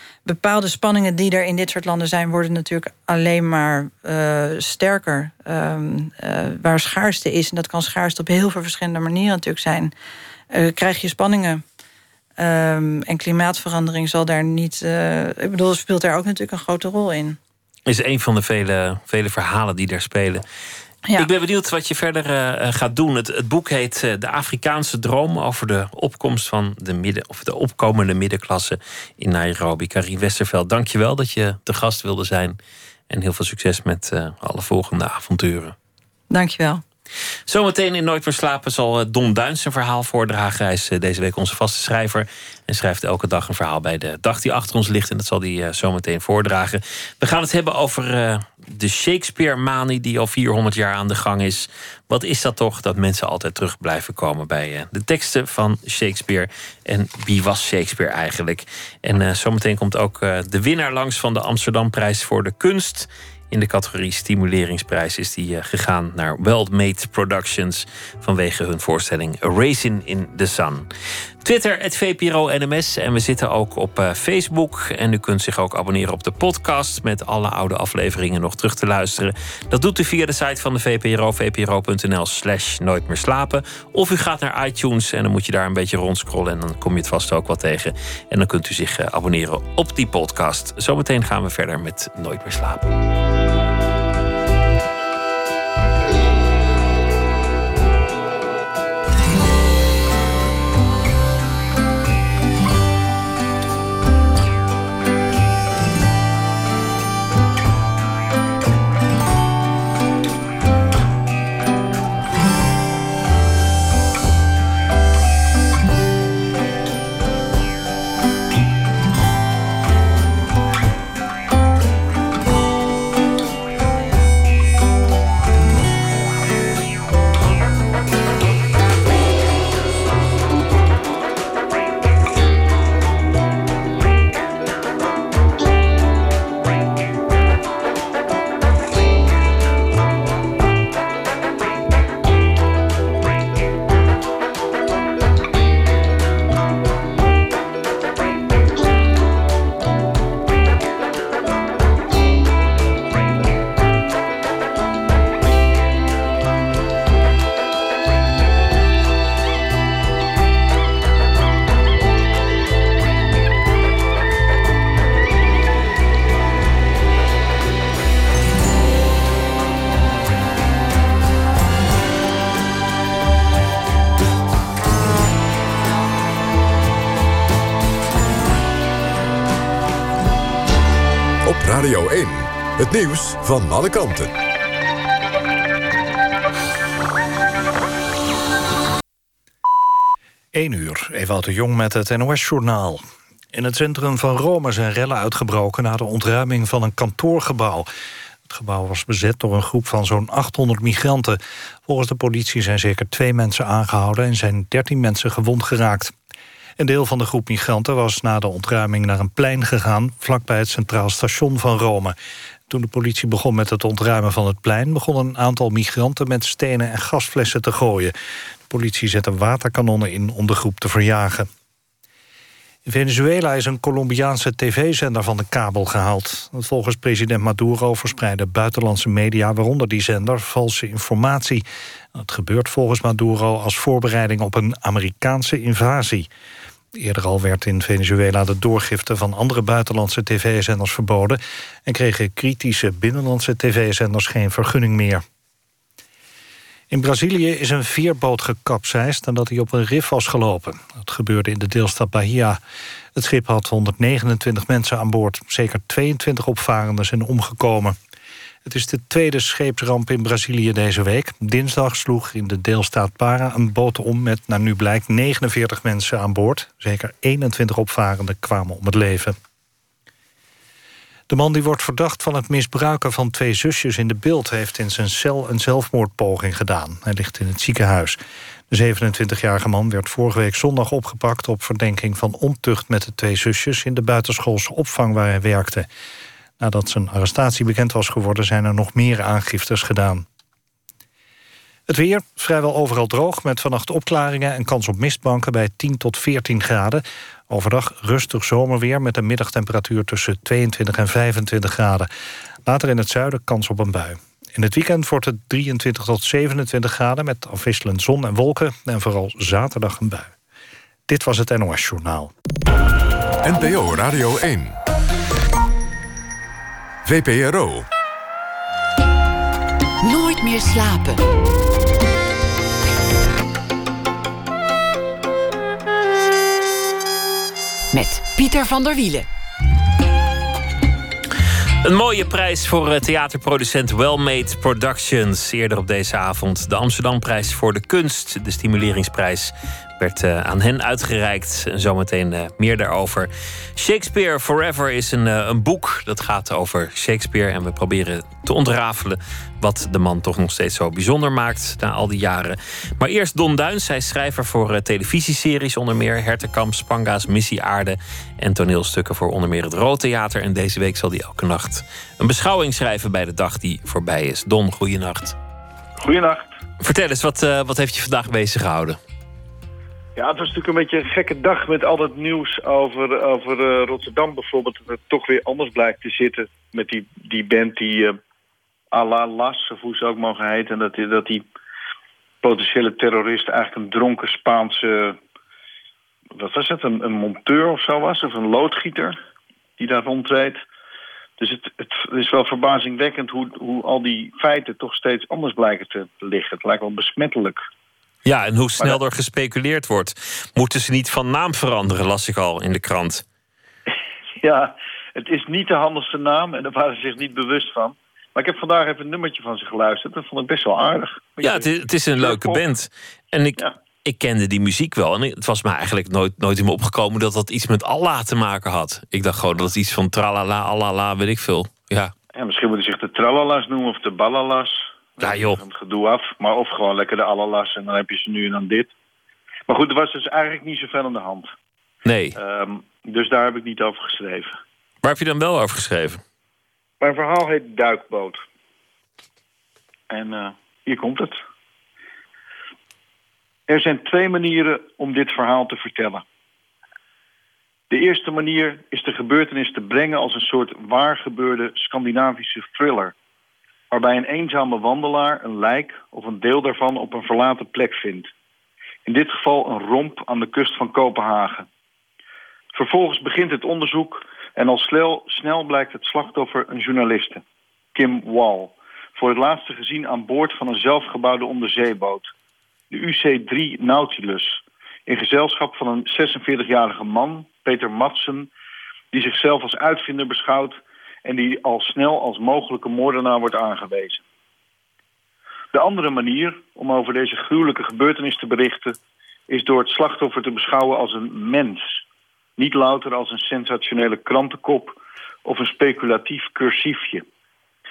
bepaalde spanningen die er in dit soort landen zijn, worden natuurlijk alleen maar eh, sterker. Ehm, eh, waar schaarste is, en dat kan schaarste op heel veel verschillende manieren natuurlijk zijn, eh, krijg je spanningen. Ehm, en klimaatverandering zal daar niet. ik bedoel, speelt daar ook natuurlijk een grote rol in. Is een van de vele, vele verhalen die daar spelen. Ik ben benieuwd wat je verder uh, gaat doen. Het, het, boek heet uh, De Afrikaanse Droom over de opkomst van de, midden, of de opkomende middenklasse in Nairobi. Karin Westerveld, dank je wel dat je te gast wilde zijn. En heel veel succes met uh, alle volgende avonturen. Dank je wel. Zometeen in Nooit meer slapen zal eh, Don Duins een verhaal voordragen. Hij is eh, deze week onze vaste schrijver. En schrijft elke dag een verhaal bij de dag die achter ons ligt. En dat zal hij eh, zometeen voordragen. We gaan het hebben over de Shakespeare-manie die al 400 jaar aan de gang is. Wat is dat toch dat mensen altijd terug blijven komen bij de teksten van Shakespeare? En wie was Shakespeare eigenlijk? En zometeen komt ook de winnaar langs van de Amsterdamprijs voor de kunst. In de categorie Stimuleringsprijs is die eh, gegaan naar Well Made Productions vanwege hun voorstelling Racing in the Sun. Twitter, het VPRO NMS. En we zitten ook op uh, Facebook. En u kunt zich ook abonneren op de podcast met alle oude afleveringen nog terug te luisteren. Dat doet u via de site van de VPRO, vpro.nl slash nooit meer slapen. Of u gaat naar iTunes en dan moet je daar een beetje rondscrollen en dan kom je het vast ook wel tegen. En dan kunt u zich uh, abonneren op die podcast. Zometeen gaan we verder met Nooit meer slapen. Van alle kanten. 1 uur, Ewout de Jong met het NOS-journaal. In het centrum van Rome zijn rellen uitgebroken... na de ontruiming van een kantoorgebouw. Het gebouw was bezet door een groep van zo'n 800 migranten. Volgens de politie zijn zeker twee mensen aangehouden... en zijn 13 mensen gewond geraakt. Een deel van de groep migranten was na de ontruiming naar een plein gegaan... vlakbij het Centraal Station van Rome. Toen de politie begon met het ontruimen van het plein... begon een aantal migranten met stenen en gasflessen te gooien. De politie zette waterkanonnen in om de groep te verjagen. In Venezuela is een Colombiaanse tv-zender van de kabel gehaald. Volgens president Maduro verspreiden buitenlandse media... waaronder die zender, valse informatie. Het gebeurt volgens Maduro als voorbereiding op een Amerikaanse invasie. Eerder al werd in Venezuela de doorgifte van andere buitenlandse tv-zenders verboden... en kregen kritische binnenlandse tv-zenders geen vergunning meer. In Brazilië is een veerboot gekapseist nadat hij op een rif was gelopen. Dat gebeurde in de deelstad Bahia. Het schip had 129 mensen aan boord. Zeker 22 opvarenden zijn omgekomen. Het is de tweede scheepsramp in Brazilië deze week. Dinsdag sloeg in de deelstaat Para een boot om met, naar nu blijkt, 49 mensen aan boord. Zeker 21 opvarenden kwamen om het leven. De man die wordt verdacht van het misbruiken van twee zusjes in de beeld... heeft in zijn cel een zelfmoordpoging gedaan. Hij ligt in het ziekenhuis. De 27-jarige man werd vorige week zondag opgepakt... op verdenking van ontucht met de twee zusjes... in de buitenschoolse opvang waar hij werkte. Nadat zijn arrestatie bekend was geworden... zijn er nog meer aangiftes gedaan. Het weer, vrijwel overal droog, met vannacht opklaringen... en kans op mistbanken bij 10 tot 14 graden. Overdag rustig zomerweer met een middagtemperatuur... tussen 22 en 25 graden. Later in het zuiden kans op een bui. In het weekend wordt het 23 tot 27 graden... met afwisselend zon en wolken en vooral zaterdag een bui. Dit was het NOS Journaal. NPO Radio 1. VPRO. Nooit meer slapen. Met Pieter van der Wielen. Een mooie prijs voor eh, theaterproducent Wellmade Productions. Eerder op deze avond de Amsterdamprijs voor de kunst. De stimuleringsprijs werd uh, aan hen uitgereikt. En zometeen uh, meer daarover. Shakespeare Forever is een, uh, een boek dat gaat over Shakespeare. En we proberen te ontrafelen wat de man toch nog steeds zo bijzonder maakt na al die jaren. Maar eerst Don Duins, hij is schrijver voor televisieseries, onder meer Hertekamp, Spanga's, Missie Aarde en toneelstukken voor onder meer het Rood Theater. En deze week zal hij elke nacht een beschouwing schrijven bij de dag die voorbij is. Don, goeienacht. Goeienacht. Vertel eens, wat, wat heeft je vandaag bezig gehouden? Ja, het was natuurlijk een beetje een gekke dag met al dat nieuws over, over uh, Rotterdam bijvoorbeeld. Dat het toch weer anders blijkt te zitten met die, die band die uh, Allah Las, of hoe ze ook mogen heten. En dat, die, dat die potentiële terrorist eigenlijk een dronken Spaanse... Wat was het? Een, een monteur of zo was? Of een loodgieter die daar rondreed. Dus het, het is wel verbazingwekkend hoe, hoe al die feiten toch steeds anders blijken te liggen. Het lijkt wel besmettelijk. Ja, en hoe snel er gespeculeerd wordt. Moeten ze niet van naam veranderen, las ik al in de krant. Ja, het is niet de handigste naam en daar waren ze zich niet bewust van. Maar ik heb vandaag even een nummertje van ze geluisterd. Dat vond ik best wel aardig. Ja, het is, het is een leuke band. En ik, ik kende die muziek wel. En het was me eigenlijk nooit, nooit in me opgekomen dat dat iets met Allah te maken had. Ik dacht gewoon dat het iets van tralala, alala, weet ik veel. Ja. ja misschien moeten ze zich de tralalas noemen of de balalas. Ja, joh. Het gedoe af. Maar of gewoon lekker de allerlas en dan heb je ze nu en dan dit. Maar goed, er was dus eigenlijk niet zoveel aan de hand. Nee. Um, dus daar heb ik niet over geschreven. Waar heb je dan wel over geschreven? Mijn verhaal heet Duikboot. En uh, hier komt het. Er zijn twee manieren om dit verhaal te vertellen. De eerste manier is de gebeurtenis te brengen als een soort waargebeurde Scandinavische thriller waarbij een eenzame wandelaar een lijk of een deel daarvan op een verlaten plek vindt. In dit geval een romp aan de kust van Kopenhagen. Vervolgens begint het onderzoek en al snel, blijkt het slachtoffer een journaliste, Kim Wall, voor het laatste gezien aan boord van een zelfgebouwde onderzeeboot, de UC-3 Nautilus, in gezelschap van een 46-jarige man, Peter Madsen, die zichzelf als uitvinder beschouwt en die al snel als mogelijke moordenaar wordt aangewezen. De andere manier om over deze gruwelijke gebeurtenis te berichten... is door het slachtoffer te beschouwen als een mens. Niet louter als een sensationele krantenkop of een speculatief cursiefje.